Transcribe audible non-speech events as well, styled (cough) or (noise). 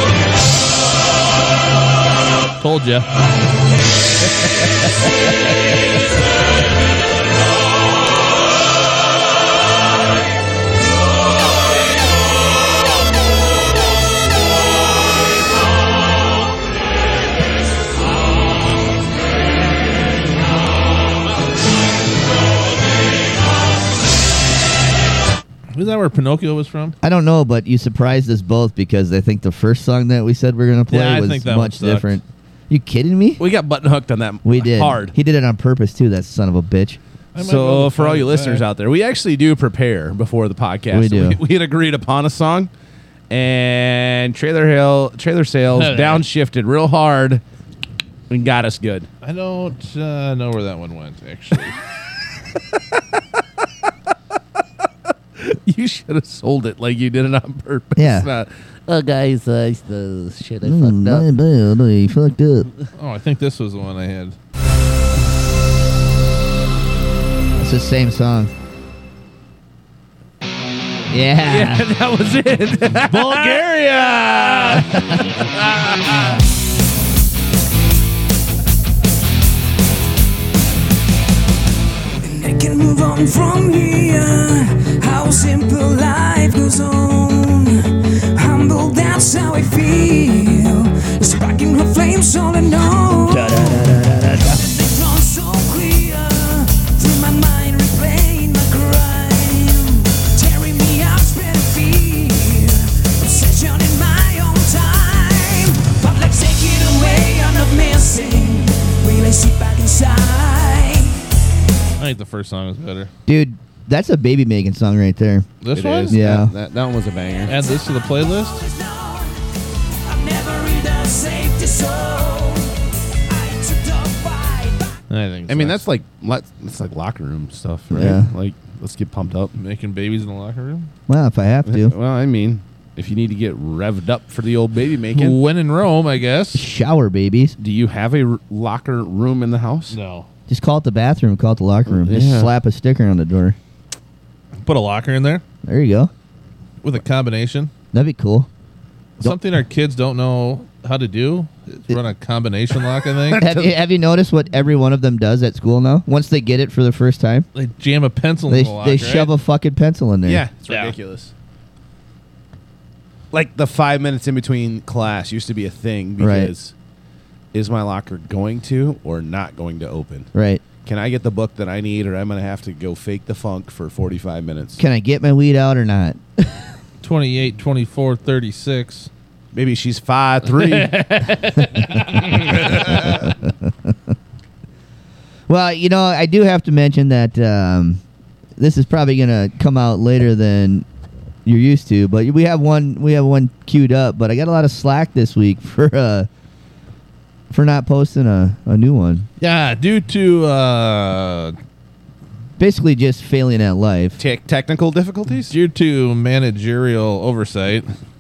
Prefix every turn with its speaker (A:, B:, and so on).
A: Told you. Isn't that where Pinocchio was from?
B: I don't know, but you surprised us both because I think the first song that we said we are gonna play
A: Yeah, I
B: was
A: think that one
B: much
A: sucked.
B: different. You kidding me?
C: We got button hooked on that.
B: We did
C: hard.
B: He did it on purpose too. That son of a bitch.
A: I might go
C: So
A: to
C: for all you
A: Pinocchio.
C: listeners out there, we actually do prepare before the podcast.
B: We do.
C: We, had agreed upon a song, and trailer hill trailer sales
A: Hello.
C: downshifted real hard and got us good. (laughs)
A: I don't uh, know where that one went actually.
C: You should have sold it like you did it on purpose.
B: Yeah.
C: Not, oh, guys, uh, the shit I
B: Mm,
C: fucked up.
B: my bad, I fucked up.
A: oh, I think this was the one I had.
B: It's the same song.
C: (laughs)
B: Yeah.
C: that was it. (laughs) Bulgaria. (laughs)
D: I can move on from here. How simple life goes on. Humble, that's how I feel. Sparking her flames all alone. They drawn so clear. Through my mind, replaying my crime. Tearing me up, spreading fear. Obsession in my own time. Public, take it away. I'm not missing. Really sit back inside.
A: I think the first song was better.
B: Dude, that's a baby making song right there.
A: This
C: It
A: one?
C: is.
B: Yeah.
C: That, that, that one was a banger.
A: Add this to the playlist.
D: I've never read a safety zone. I took the fight.
A: I think.
C: I mean,
A: that's
C: that's like let- that's like locker room stuff, right?
B: Yeah.
C: Like, let's get pumped up.
A: making babies in the locker room.
B: Well, if I have to.
C: Well, I mean, if you need to get revved up for the old baby making,
A: When in Rome, I guess.
B: Shower babies.
C: do you have a r- locker room in the house?
A: No.
B: Just call it the bathroom, call it the locker room.
C: Yeah.
B: Just slap a sticker on the door.
A: Put a locker in there
B: There you go.
A: with a combination.
B: That'd be
C: (laughs)
B: cool. Don't-
A: Something our kids don't know how to do is run a combination lock. I
B: (laughs)
A: think
B: Have you, have you noticed what every one of them does at school now? Once they get it for the first time,
A: they jam a pencil
B: they,
A: in the lock.
B: they
A: right?
B: shove a fucking pencil in there.
C: Yeah, it's
A: Yeah.
C: ridiculous. Like the five minutes in between class used to be a thing
B: Right.
C: because is my locker going to or not going to open?
B: Right.
C: Can I get the book that I need, or I'm going to have to go fake the funk for 45 minutes?
B: Can I get my weed out or not?
A: 28, 24, 36.
C: Maybe she's five three. (laughs)
B: Well, you know, I do have to mention that um, this is probably going to come out later than you're used to, but we have one we have one queued up. But I got a lot of slack this week (laughs) for uh, for not posting a, a new one.
A: Yeah, due to uh,
B: Basically, just failing at life.
C: Tech technical difficulties?
A: due to managerial oversight.